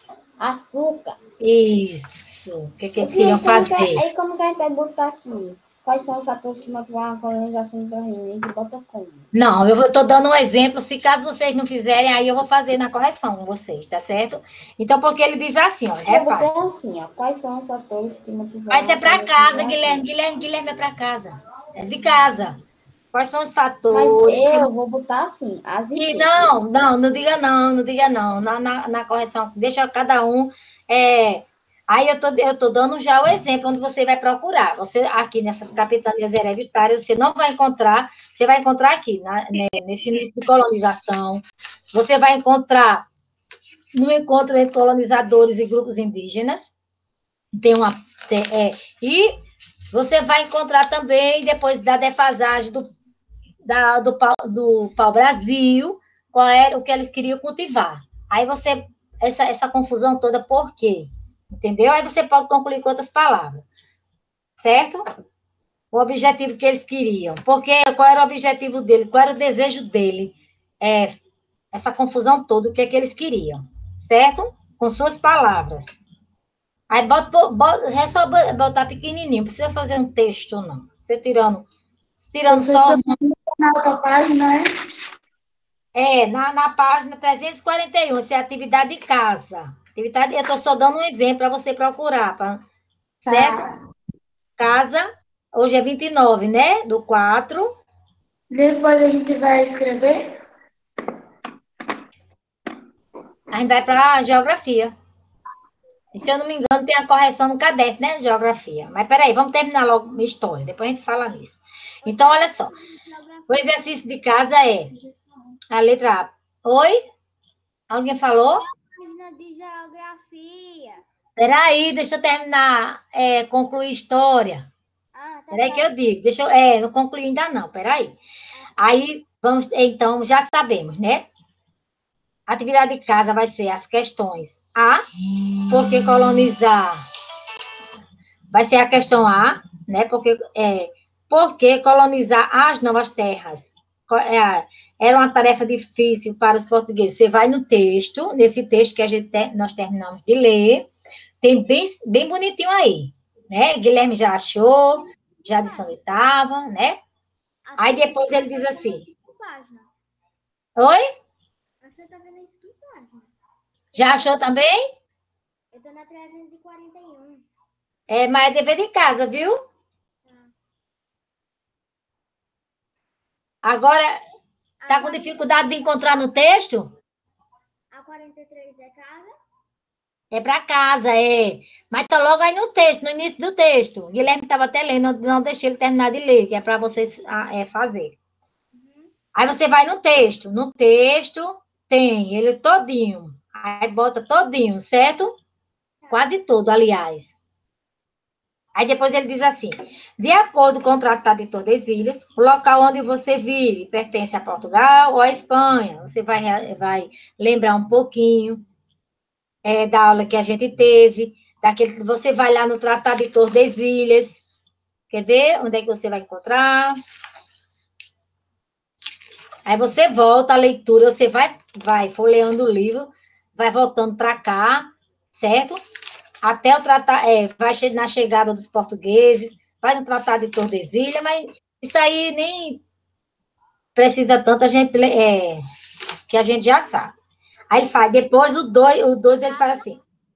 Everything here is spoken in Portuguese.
Açúcar. Isso. O que, é que eles queriam que- fazer? aí como que a gente vai botar aqui? Quais são os fatores que motivaram a colonização do Brasil? E bota como? Não, eu estou dando um exemplo. Se caso vocês não fizerem, aí eu vou fazer na correção com vocês, tá certo? Então, porque ele diz assim, ó, Eu botei assim, ó. Quais são os fatores que motivaram ser a para casa? Guilherme. Guilherme, Guilherme é para casa. É de casa. Quais são os Mas fatores? que eu vou botar assim, as E não, não, não diga não, não diga não. Na, na, na correção, deixa cada um. é, aí eu tô, eu tô dando já o exemplo onde você vai procurar. Você, aqui nessas capitanias hereditárias, você não vai encontrar, você vai encontrar aqui, na- né, nesse início de colonização, você vai encontrar no encontro entre colonizadores e grupos indígenas. Tem uma. tem- é, e você vai encontrar também, depois da defasagem do, da, do, pau, do pau-brasil, qual era o que eles queriam cultivar. Aí você, essa, essa confusão toda, por quê? Entendeu? Aí você pode concluir com outras palavras. Certo? O objetivo que eles queriam. Porque qual era o objetivo dele? Qual era o desejo dele? É, essa confusão toda, o que é que eles queriam. Certo? Com suas palavras. Aí bota, bota, é só botar pequenininho, não precisa fazer um texto, não. Você tirando, tirando só Na outra página, né? É, na, na página 341, isso é atividade de casa. Atividade, eu estou só dando um exemplo para você procurar, pra- certo? Casa, hoje é 29, né? Do 4. Depois a gente vai escrever. A gente vai para a geografia. E se eu não me engano, tem a correção no caderno, né? Geografia. Mas peraí, vamos terminar logo a história, depois a gente fala nisso. Então, olha só. O exercício de casa é a letra A. Oi? Alguém falou? Página de geografia. Peraí, deixa eu terminar, é, concluir a história. Ah, tá Peraí que eu digo. Deixa eu, é, não concluí ainda não, peraí. Aí, vamos, então, já sabemos, né? Atividade de casa vai ser as questões A, porque colonizar vai ser a questão A, né? Porque, é, por que colonizar as novas terras? É, era uma tarefa difícil para os portugueses. Você vai no texto, nesse texto que a gente te- nós terminamos de ler, tem bem, bem bonitinho aí, né? Guilherme já achou, já disse onde estava, né? Aí depois ele diz assim, páginas. oi? Você tá vendo isso que página? Já achou também? Eu tô na 341. É, mas é dever de casa, viu? Agora, tá com dificuldade de encontrar no texto? A 43 é casa? É para casa, é. Mas tá logo aí no texto, no início do texto. Guilherme estava até lendo, não- deixei ele terminar de ler, que é para vocês ah, é, fazer. Aí você vai no texto. No texto tem ele todinho. Aí bota todinho, certo? Quase todo, aliás. Aí depois ele diz assim: de acordo com o Tratado de Tordesilhas, o local onde você vive pertence a Portugal ou à Espanha. Você vai, vai lembrar um pouquinho é, da aula que a gente teve, daquele, você vai lá no Tratado de Tordesilhas. Quer ver onde é que você vai encontrar? Aí você volta à leitura, você vai, vai folheando o livro, vai voltando para cá, certo? Até o tratar, é, vai na chegada dos portugueses, vai no Tratado de Tordesilhas, mas isso aí nem precisa tanto, a gente, é, que a gente já sabe. Aí ele faz, depois o 2, o dois ele fala assim,